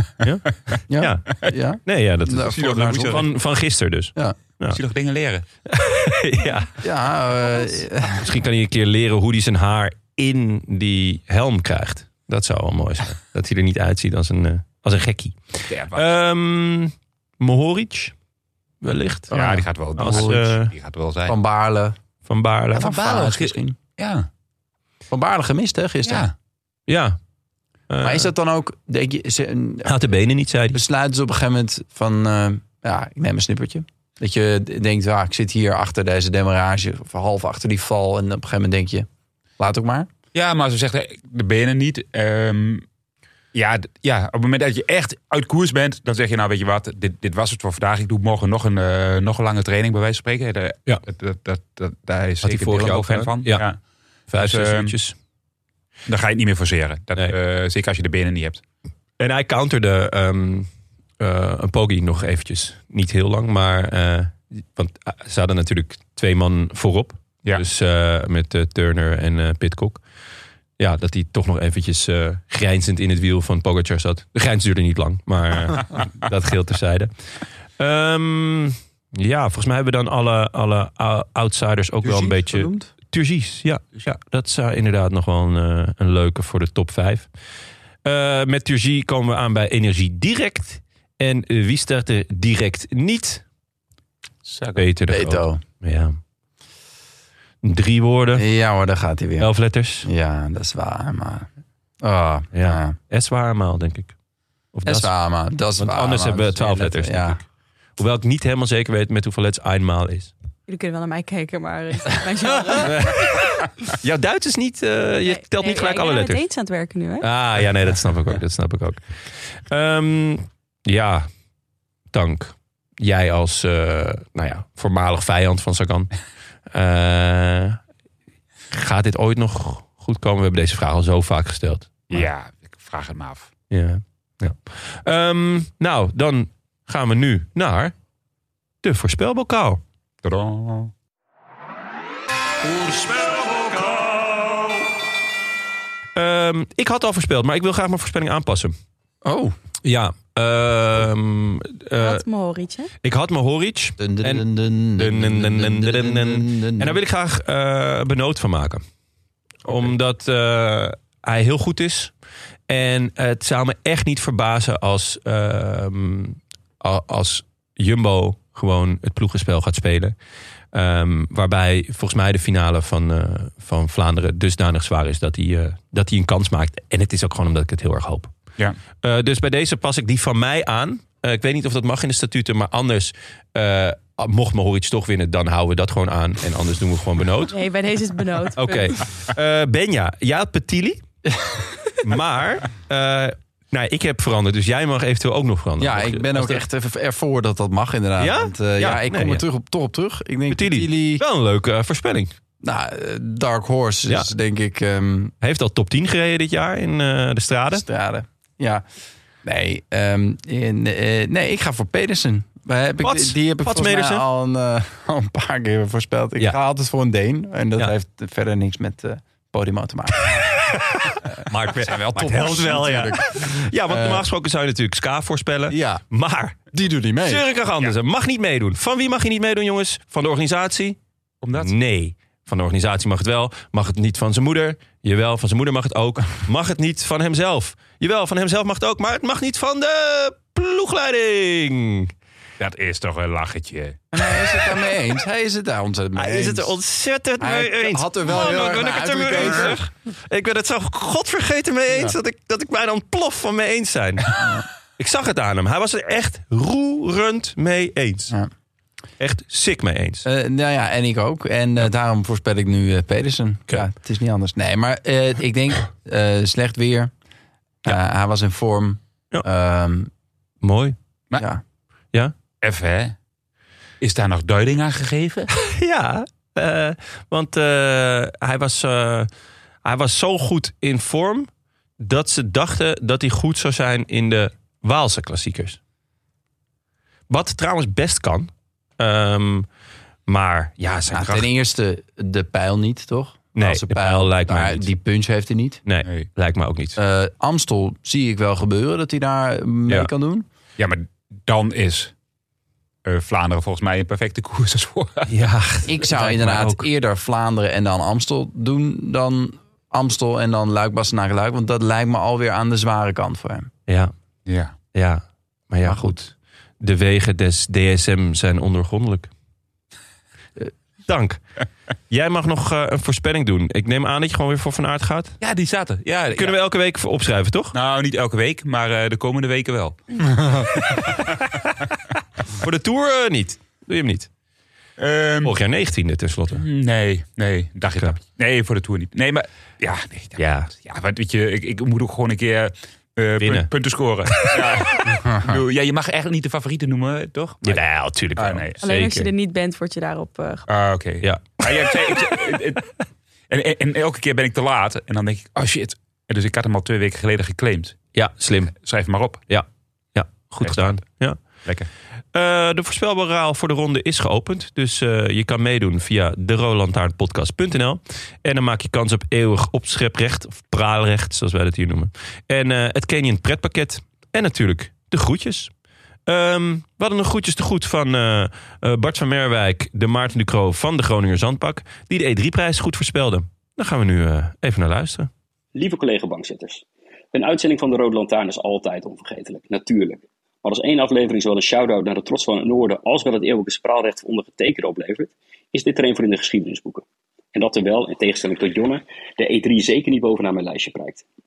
Ja? Ja. Ja. Ja. Nee, ja, dat is Nou, voor- van, van, van gisteren dus. Ja. Zie je nog dingen leren? ja. Ja, eh, Misschien kan hij een keer leren hoe hij zijn haar in die helm krijgt. Dat zou wel mooi zijn. Dat hij er niet uitziet als een, eh, als een gekkie. Ja, wat- Ehm Mohoric, wellicht. ja, die gaat wel. Als, die, eh, die gaat wel zijn. Van Baarle. Van Baarle. Van Baarle misschien. ja. Van Baarle gemist, hè, gisteren? ja. Ja. Eh, Maar is dat dan ook, denk je, ze- Hij had de benen niet, Dus- zei hij. besluiten ze op een gegeven moment van, eh, ja, ik neem een snippertje. Dat je d- denkt, ah, ik zit hier achter deze demarrage, of half achter die val. En op een gegeven moment denk je, laat ook maar. Ja, maar ze zegt hè, de benen niet. Ehm, ja, d- ja, op het moment dat je echt uit koers bent, dan zeg je nou weet je wat, dit, dit was het voor vandaag. Ik doe morgen nog een, eh, nog een lange training bij wijze van spreken. De- Ja. dat, dat, dat, dat- daar is hij zeker vorig Dylan jaar ook fan ook, van. hè? Ja. Vijf, Dus, zes ehm, uurtjes. Dan ga je het niet meer forceren. Dat, Nee. eh, zeker als je de benen niet hebt. En hij counterde ehm, eh, een pogie nog eventjes. Niet heel lang, maar... eh, want eh, ze hadden natuurlijk twee man voorop. Ja. Dus eh, met eh, Turner en eh Pitcock. Ja, dat hij toch nog eventjes eh, grijnzend in het wiel van Pogacar zat. De grijns duurde niet lang, maar eh, dat geldt terzijde. Ehm, ja, volgens mij hebben we dan alle, alle ou- outsiders ook wel een beetje... Turgis, ja. ja. Dat zou inderdaad nog wel een, eh, een leuke voor de top 5. met Turgie komen we aan bij Energie Direct. En eh, wie start er direct niet? Peter de Groot. Beto. Ja. Drie woorden, Ja hoor, daar gaat hij weer. elf letters. Ja, dat is waar, maar... Ah, ja. Ja. S waarmaal, denk ik. Of Dat is waar, maar dat is Want waar. anders maar. hebben we twaalf Dat is letters. Ja. denk ik. Hoewel ik niet helemaal zeker weet met hoeveel letters eenmaal is. Jullie kunnen wel naar mij kijken, maar eh, mijn genre. Jouw Duits is niet... eh, je Nee, telt nee, niet gelijk ja, alle Ik ben letters. aan het eens aan het werken nu, hè? Ah, ja, nee, dat snap ik ook. Dat snap ik ook. Ehm, ja, Tank. Jij als eh, nou ja, voormalig vijand van Sagan. Eh, gaat dit ooit nog goed komen? We hebben deze vraag al zo vaak gesteld. Ja, ik vraag het me af. Ja. ja. Ehm, nou, dan gaan we nu naar de voorspelbokaal. Tadaa. Ehm, ik had al voorspeld, maar ik wil graag mijn voorspelling aanpassen. Oh. Ja. ehm, eh, Wat Mohoric, hè? ik had mijn Horic. Dun, dun, En- dun, dun, dun, dun, dun, dun, dun, dun, dun. dun. En daar wil ik graag eh benoot van maken. Omdat eh, hij heel goed is. En het zou me echt niet verbazen als, ehm, a- als Jumbo gewoon het ploegenspel gaat spelen. Ehm, waarbij volgens mij de finale van, eh, van Vlaanderen dusdanig zwaar is dat hij, eh, dat hij een kans maakt. En het is ook gewoon omdat ik het heel erg hoop. Ja. Eh, dus bij deze pas ik die van mij aan. Eh, ik weet niet of dat mag in de statuten, maar anders, eh, mocht Mohoric toch winnen, dan houden we dat gewoon aan. En anders doen we gewoon benood. Nee, bij deze is het benood. Oké. Eh, Benja, jij had Petili. maar eh, nou, ik heb veranderd, dus jij mag eventueel ook nog veranderen. Ja, Mocht je- ik ben als ook dat- echt even ervoor dat dat mag, inderdaad. Ja? Want, eh, ja, Ja, ik kom nee, er ja. terug op, toch op terug. Ik denk Petili. Petili- Wel een leuke eh, voorspelling. Nou, eh, Dark Horse Ja. is denk ik ehm Hij heeft al top 10 gereden dit jaar in eh, de straden. Strade. Ja. Nee, ehm, in, eh, nee, ik ga voor Pedersen. Maar Heb ik, Pats? die, die heb ik Pats volgens mij Pedersen? al een, eh, al een paar keer voorspeld. Ik Ja. ga altijd voor een Deen. En dat Ja. heeft verder niks met eh podium te maken. Maar het zijn wel top helpt wel, ja. Ja, want normaal gesproken zou je natuurlijk Ska voorspellen. Eh. Ja. Maar Die doet niet mee. Surikag Andersen mag niet meedoen. Van wie mag je niet meedoen, jongens? Van de organisatie? Omdat? Nee. Van de organisatie mag het wel. Mag het niet van zijn moeder? Jawel, van zijn moeder mag het ook. Mag het niet van hemzelf? Jawel, van hemzelf mag het ook, maar het mag niet van de ploegleiding. Dat is toch een lachetje. Hij is het daarmee eens. Hij is het daar ontzettend mee Hij is het er eens. ontzettend Hij mee eens. had er wel Oh, heel dan erg ben ik naar het er mee eens. uitgekeken. zeg. Ik ben het zo godvergeten mee eens dat, ik, dat ik bijna ontplof van mee eens zijn. ik zag het aan hem. Hij was er echt roerend mee eens. Echt sick mee eens. Eh, nou ja, en ik ook. En eh, daarom voorspel ik nu eh, Pedersen. Ja, het is niet anders. Nee, maar eh, ik denk eh, slecht weer. Eh, hij was in vorm. Ehm, Mooi. Maar- ja. Ja? Even, hè? Is daar nog duiding aan gegeven? ja, eh, want eh, hij, was, eh, hij was zo goed in vorm dat ze dachten dat hij goed zou zijn in de Waalse klassiekers. Wat trouwens best kan. Ehm, maar ja, zijn Nou, kracht... ten eerste de pijl niet, toch? Nee, Als de pijl lijkt mij maar niet. Die punch heeft hij niet. Nee, Nee. lijkt me ook niet. Eh, Amstel zie ik wel gebeuren dat hij daar mee Ja. kan doen. Ja, maar dan is eh, Vlaanderen volgens mij een perfecte koers als voor. Eh, Ja, Ik zou lijkt mij inderdaad ook. eerder Vlaanderen en dan Amstel doen dan Amstel en dan Luik, Bastenaken, Luik. Want dat lijkt me alweer aan de zware kant voor hem. ja, Ja. ja. Maar ja, goed. De wegen des DSM zijn ondergrondelijk. Eh, Dank. Jij mag nog eh, een voorspelling doen. Ik neem aan dat je gewoon weer voor Van Aert gaat. ja, die zaten. Ja, Kunnen we elke week opschrijven, toch? Nou, niet elke week, maar eh, de komende weken wel. Voor de Tour eh, niet. Doe je hem niet. Ehm, Vorig jaar 19e tenslotte. nee, nee, dagje Oké. grapje. Nee, voor de Tour niet. Nee, maar ja, nee, dat- Ja. ja wat, weet je, ik, ik moet ook gewoon een keer eh, pun- Winnen. punten scoren. ja. Ik bedoel, ja, je mag eigenlijk niet de favorieten noemen, toch? Maar- Jawel, tuurlijk wel. Ah, nee. Alleen als je Zeker. er niet bent, word je daarop eh, gep- Ah, oké. Ja. Maar ja, ik zei- ik zei- het- het- en, en, en elke keer ben ik te laat. En dan denk ik, oh shit. En dus ik had hem al twee weken geleden geclaimd. ja, slim. Schrijf maar op. Ja, ja goed gedaan. Ja. Lekker. Eh, de voorspelbare raal voor de ronde is geopend. Dus eh, je kan meedoen via derolantaarnpodcast.nl. En dan maak je kans op eeuwig opscheprecht. Of praalrecht, zoals wij dat hier noemen. En eh, het Canyon pretpakket. En natuurlijk de groetjes. Ehm, we hadden nog groetjes te goed van eh, eh, Bart van Merwijk, de Maarten Ducro van de Groninger Zandpak. Die de E3-prijs goed voorspelde. Daar gaan we nu eh, even naar luisteren. Lieve collega-bankzitters, een uitzending van de Rode Lantaarn is altijd onvergetelijk, natuurlijk. Maar als één aflevering zowel een shout-out naar de trots van het Noorden als wel het eeuwige spraalrecht van ondergetekende oplevert, is dit er een voor in de geschiedenisboeken. En dat terwijl, in tegenstelling tot Jonne, de E3 zeker niet bovenaan mijn lijstje prijkt.